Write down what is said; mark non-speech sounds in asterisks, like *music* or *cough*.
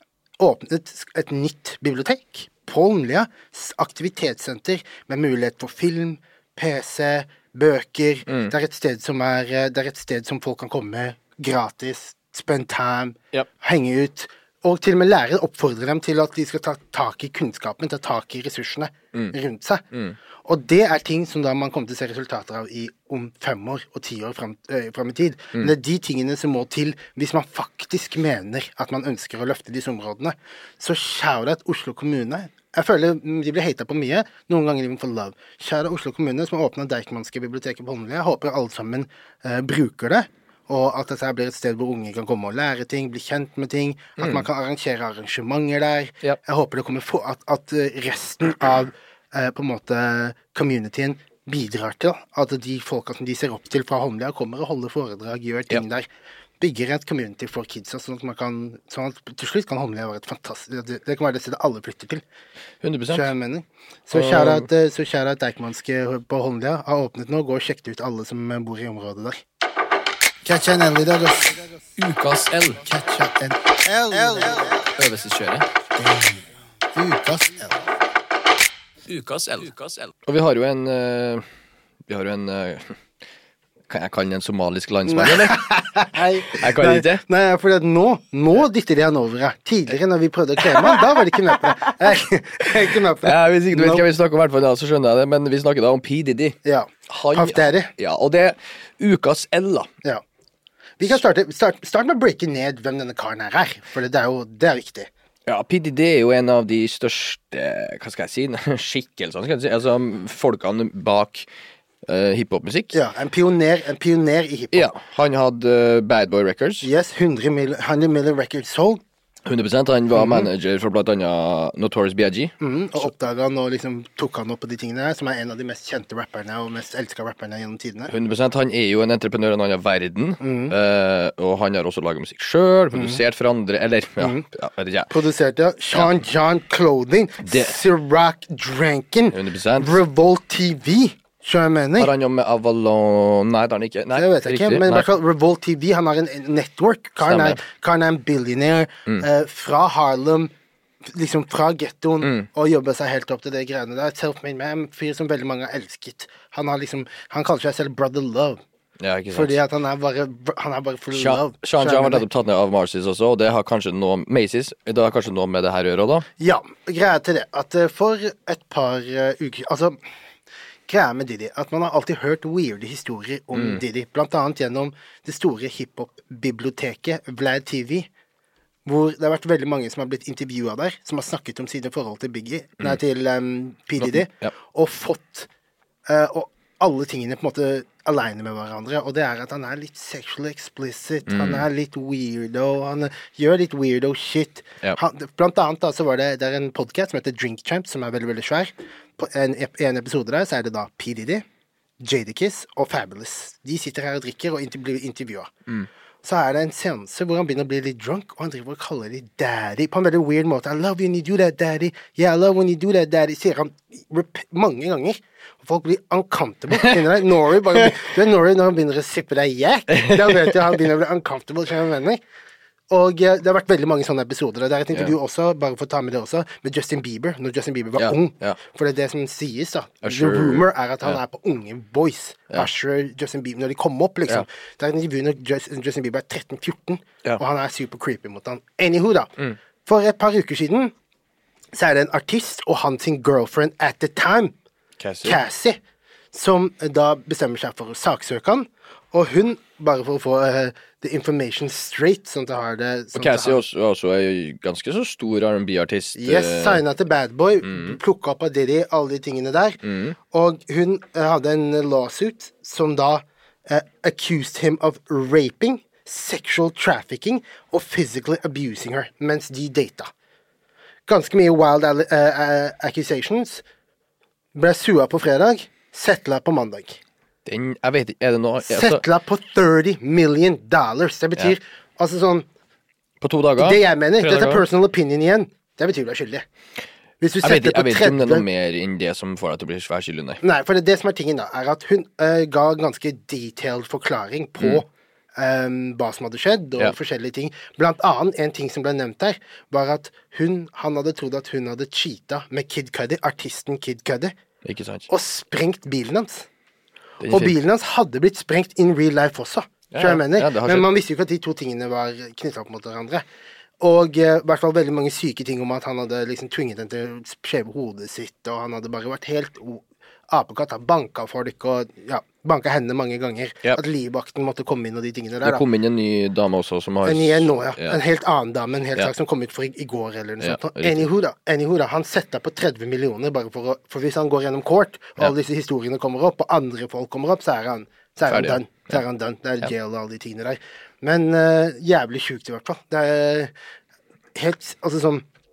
åpnet sk- et nytt bibliotek på Holmlia. s- Aktivitetssenter med mulighet for film, PC, bøker. Det, er et sted som er, eh, det er et sted som folk kan komme gratis, spend time, Ja. henge ut. Og til og med lærere oppfordrer dem til at de skal ta tak i kunnskapen, ta tak i ressursene rundt seg. Og det er ting som da man kommer til å se resultater av i om fem år og ti år fram, eh, fram i tid. Men det er de tingene som må til hvis man faktisk mener at man ønsker å løfte disse områdene. Så shout-out Oslo kommune. Jeg føler mm, de blir hata på mye. Noen ganger de må få love. Shout-out Oslo kommune, som har åpna Deichmanske biblioteket på Holmlia. Jeg håper alle sammen eh, bruker det. Og at dette her blir et sted hvor unge kan komme og lære ting, bli kjent med ting. At man kan arrangere arrangementer der. Ja. Jeg håper det kommer for, at, at eh, resten av eh, på en måte communityen bidrar til da. at de folka som de ser opp til fra Holmlia, kommer og holder foredrag, gjør ting der. Bygger et community for kidsa, sånn at, man kan, sånn at til slutt kan Holmlia være et fantastisk Det, det kan være det stedet alle flytter til. 100 Så jeg mener. Så Og- kjære at, eh, så kjære at Deichmanske på Holmlia har åpnet nå. Gå og sjekk det ut, alle som eh, bor i området der. Catch an L i dag, ass. Ukas L. Catch an L. Øvelseskjøret. Ukas L. Ukas L. Ukas L. Og vi har jo en eh, Vi har jo en eh, *laughs* Kan jeg kalle den en somalisk landsmann, eller? Hei. Jeg kan ikke. Nei, nei for at nå, nå dytter de han over. her. Tidligere, når vi prøvde å klemme han, da var de ikke med på det. Jeg er ikke med på det. *laughs* Ja, hvis ikke du vet hva vi snakker om, i hvert fall, da, så skjønner jeg det, men vi snakker da om P. Diddy. Ja. Han- Puff Daddy. Ja, og det er ukas L, da. Ja. Vi kan starte start, start med å breake ned hvem denne karen her er, for det er jo det er viktig. Ja, PDD er jo en av de største hva skal jeg si, *laughs* skikkelsene, skal jeg si. Altså folkene bak uh, hiphopmusikk. Ja, En pioner, en pioner i hiphop. Ja, han hadde eh, Bad Boy Records. Yes, 100 mil, 100 million records sold. 100 Han Mhm. var manager for blant annet Notorious BIG. Mm, og oppdaga han og liksom tok han opp på de tingene her, som er en av de mest kjente rapperne og mest elska rapperne gjennom tidene. 100 Han er jo en entreprenør i en annen verden, Mhm. eh, og han har også laga musikk sjøl, produsert for andre, eller ja, Mhm. ja, vet ikke jeg. Produserte av Sean John Clothing, Det- Sirac Dranken, 100%. Revolt TV, så jeg Har mener. han jobb med Avalon Nei, det har han ikke. Nei, Det vet jeg ikke, riktig, men i nei. hvert fall Revolt TV, han har en en network. Karen er, Stemmer. Mm. karen er en billionaire eh, fra Harlem, liksom fra gettoen Mm. og jobba seg helt opp til det greiene der. Self-made man, en fyr som veldig mange har elsket. Han har liksom Han kaller seg selv Brother Love, Ja, ikke sant. fordi at han er bare Han er bare full of Sha- love. Sean Skjønner John var du? nettopp tatt ned av Marcis også, og det har kanskje noe Macy's, det har kanskje noe med det her å gjøre òg, da. Ja, greia til det at eh, for et par eh, uker Altså, greia med Didi at man har alltid hørt weirde historier om Mm. Didi, blant annet gjennom det store hiphop-biblioteket Vlad TV, hvor det har vært veldig mange som har blitt intervjua der, som har snakket om sine forhold til Biggie, nei, til em, P. Didi, Mm. Ja. og fått eh, og alle tingene på en måte aleine med hverandre, og det er at han er litt sexually explicit, Mm. han er litt weirdo, han gjør litt weirdo shit. Ja. Han, blant annet da, så var det, det er en podkast som heter Drink Champ, som er veldig, veldig svær. På en, ep- en episode der så er det da P. Diddy, Jadakiss og Fabulous. De sitter her og drikker og inter blir intervjua. Så er det en seanse hvor han begynner å bli litt drunk, og han driver og kaller de daddy på en veldig weird måte. I love you when you do that, daddy. Yeah, I love when you do that, daddy. Sier han rep mange ganger. Og folk blir uncomfortable inni deg. Norrie bare Du er Norrie når han begynner å sippe deg jack. Da vet du han begynner å bli uncomfortable, kjære venner. Og eh, det har vært veldig mange sånne episoder. og Det er et intervju også, bare for å ta med det også, med Justin Bieber, når Justin Bieber var Ja, ung. ja. For det er det som sies, da. Usher. The rumor er at han Ja. er på unge boys. Usher, Justin Bieber, når de kom opp, Ja. liksom. Det er et intervju når Jus- Justin Bieber er 13-14, Ja. Mm. og han er super creepy mot han. Anywho, da. For et par uker siden så er det en artist og hans girlfriend at the time Cassie. Cassie, som da bestemmer seg for å saksøke han. Og hun, bare for å få eh, the information straight, sånn at jeg har det sånn at jeg Cassie har- også, også er jo ganske så stor R&B-artist. Yes, eh, signa til Badboy, mm. plukka opp av Diddy, alle de tingene der. Og hun eh, hadde en lawsuit som da eh, accused him of raping, sexual trafficking og physically abusing her mens de data. Ganske mye wild alle- eh, eh, accusations. Ble sua på fredag, settla på mandag. Den, jeg vet ikke, er det noe altså, Settla på 30 million dollars. Det betyr altså sånn På to dager? Det jeg mener, Tre dette er dager? personal opinion igjen. Det betyr du er skyldig. Hvis du Jeg vet, setter ikke- jeg på vet ikke om det er 30 noe mer enn det som får deg til å bli svær skyldig, nei. Nei, for det, det som er tingen da, er at hun eh, ga ganske detailed forklaring på eh, hva som hadde skjedd, og Mm. Ja. forskjellige ting. Blant annet, en ting som ble nevnt der, var at hun, han hadde trodd at hun hadde cheata med Kid Cudi, artisten Kid Cudi, Ikke sant? og sprengt bilen hans. Den Og sier- bilen hans hadde blitt sprengt in real life også. Ja, tror jeg ja. mener. Ja, det har skjedd. Men man visste jo ikke at de to tingene var knytta opp mot hverandre. Og eh, i hvert fall veldig mange syke ting om at han hadde liksom tvunget henne til å skjeve hodet sitt, og han hadde bare vært helt o- apekatt. Han banka folk og ja, banka henne mange ganger. Ja. At livvakten måtte komme inn og de tingene der. Det da. kom inn en ny dame også, som har En igjen nå, ja. Ja. En helt annen dame, en hel Ja. sak som kom ut for i, i går eller noe Ja, sånt. riktig. Anywho da, anywho da, han setter på 30 millioner bare for å For hvis han går gjennom court, og alle disse historiene kommer opp, og andre folk kommer opp, så er han så er han Ferdig, ja. done. Så er han done. Det er jail og alle de tingene der. Men eh, jævlig sjukt, i hvert fall. Det er helt Altså sånn